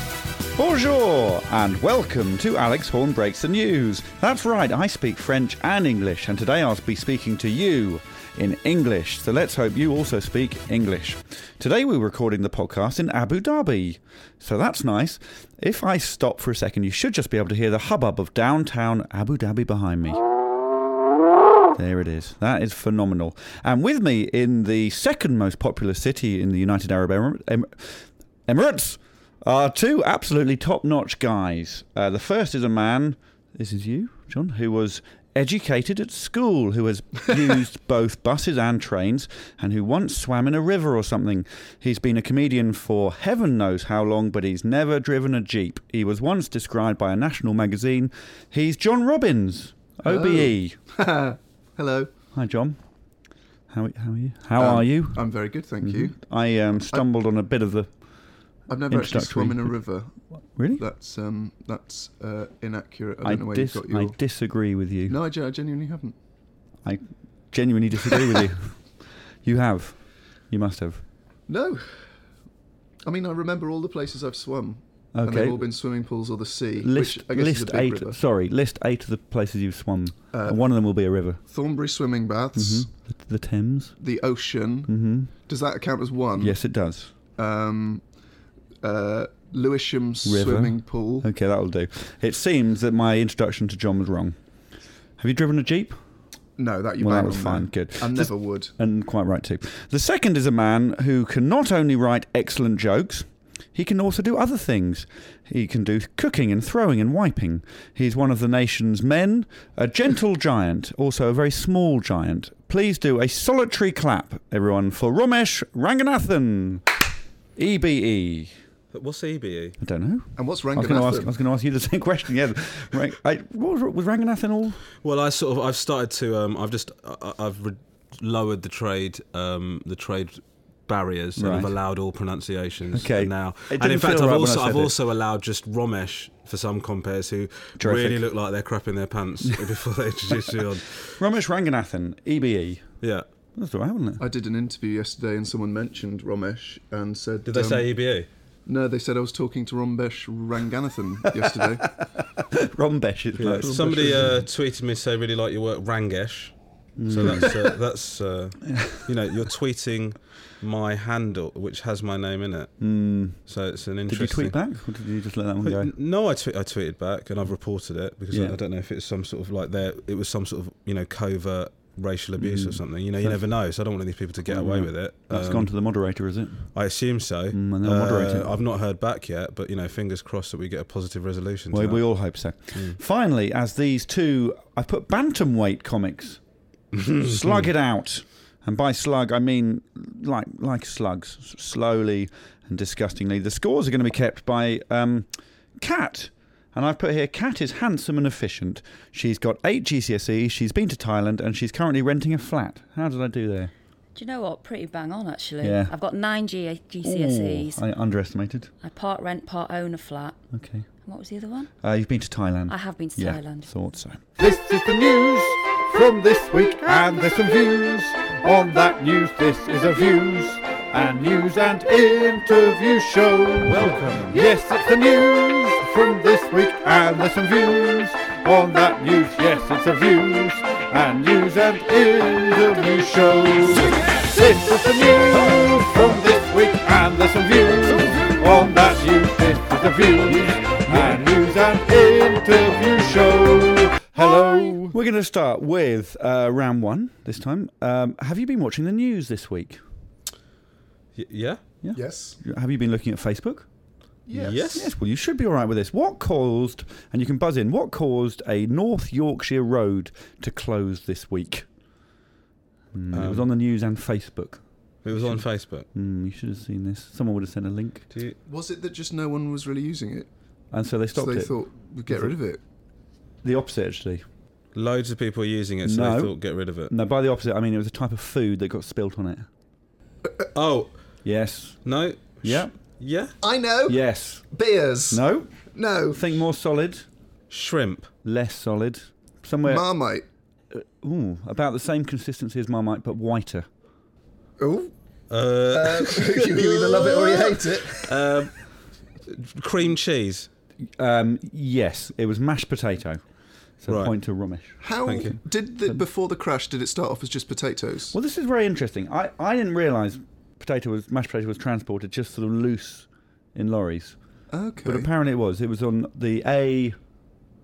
Bonjour and welcome to Alex Horn Breaks the News. That's right, I speak French and English, and today I'll be speaking to you in English. So let's hope you also speak English. Today we're recording the podcast in Abu Dhabi. So that's nice. If I stop for a second, you should just be able to hear the hubbub of downtown Abu Dhabi behind me. There it is. That is phenomenal. And with me in the second most popular city in the United Arab Emir- Em- Emirates are two absolutely top notch guys. Uh, the first is a man, this is you, John, who was educated at school, who has used both buses and trains, and who once swam in a river or something. He's been a comedian for heaven knows how long, but he's never driven a Jeep. He was once described by a national magazine. He's John Robbins, OBE. Hello. Hi, John. How, how are you? How Um, are you? I'm very good, thank you. I um, stumbled on a bit of the. I've never actually Introductory. swum in a river. Really? That's um, that's uh, inaccurate. I don't I, know where dis- you got I your. disagree with you. No, I, gen- I genuinely haven't. I genuinely disagree with you. You have. You must have. No. I mean, I remember all the places I've swum, and Okay. they've all been swimming pools or the sea, List which I guess is a list big eight. river. Sorry, list eight of the places you've swum. Uh, And one of them will be a river. Mm-hmm. Thornbury swimming baths, The, the Thames. the ocean. hmm Does that count as one? Yes, it does. Um, uh, Lewisham River. Uh, swimming pool. Okay, that'll do. It seems that my introduction to John was wrong. Have you driven a jeep? No, that you. Well, that bang was on fine. there. Good. I Just- never would. And quite right too. The second is a man who can not only write excellent jokes, he can also do other things. He can do cooking and throwing and wiping. He's one of the nation's men, a gentle giant, also a very small giant. Please do a solitary clap, everyone, for Ramesh Ranganathan, EBE. But what's E EBE? I don't know. And what's I was going to ask. Ranganathan? I was going to ask you the same question. Yeah, Rang- I, what was, was Ranganathan all? Well, I sort of I've started to um, I've just I, I- I've re- lowered the trade um, the trade barriers and I've Right. allowed all pronunciations Okay. now. It and didn't in fact, feel right when I've also I I've said it. also allowed just Romesh for some compares who Terrific. really look like they're crapping their pants before they introduce you on. Ramesh Ranganathan, EBE. Yeah. That's all right, wasn't it? I did an interview yesterday and someone mentioned Ramesh and said. Did they um, E say EBE? No, they said I was talking to Ramesh Ranganathan yesterday. Rombesh. It's like, Somebody uh, tweeted me say really like your work Rangesh. So Mm. that's uh, that's uh, you know you're tweeting my handle which has my name in it. So it's an Mm. Did you interesting. tweet back, or did you just let that one go? No, I, twe- I tweeted back and I've reported it because I- Yeah. I don't know if it's some sort of like there it was some sort of you know covert racial abuse or something. You know, you never know. So I don't want these people to get Mm, away yeah. with it. That's Um, gone to the moderator, is it? I assume so. Uh, Mm, and they'll moderate it. I've not heard back yet, but you know, fingers crossed that we get a positive resolution. Well, to we all hope so. Mm. Finally, as these two, I put bantamweight comics. slug it out, and by slug I mean like like slugs, s- slowly and disgustingly. The scores are going to be kept by um, Cat. And I've put here, Cat is handsome and efficient. She's got eight GCSEs, E, she's been to Thailand, and she's currently renting a flat. How did I do there? Do you know what? Pretty bang on, actually. Yeah. I've got nine G- Ooh, GCSEs. I underestimated. I part rent, part own a flat. Okay. And what was the other one? Uh, you've been to Thailand. I have been to yeah, Thailand. Thought so. This is the news from this week, and there's some views on that news. This is a views and news and interview show. Welcome. Yes, it's the news from this week, and there's some views on that news. Yes, it's a views and news and interview show. This is the news from this week, and there's some views on that news. This is the views and news and interview show. Hello. We're going to start with uh, round one this time. Um, have you been watching the news this week? Y- yeah. yes. Have you been looking at Facebook? Yes. Yes. Yes, well, you should be all right with this. What caused, and you can buzz in, what caused a North Yorkshire road to close this week? Mm, it was Um, on the news and Facebook. It was on Facebook. Mm, you should have seen this. Someone would have sent a link. Do you, Was it that just no one was really using it? And so they stopped so they it. thought we'd get rid of it. the opposite, actually. loads of people are using it, so No. they thought get rid of it. No, by the opposite, I mean it was a type of food that got spilt on it. Oh, Yes. no. Yeah. Yeah. I know. Yes. Beers. No. No. Think more solid, Shrimp. less solid. Somewhere Marmite. ooh, about the same consistency as Marmite, but whiter. Ooh. Uh, Uh, you either love it or you hate it. um, cream cheese. Um, yes, it was mashed potato. So Right. point to Romish. How Thank you. did the, before the crash? Did it start off as just potatoes? Well, this is very interesting. I, I didn't realise potato was mashed potato was transported just sort of loose in lorries, Okay. but apparently it was. It was on the A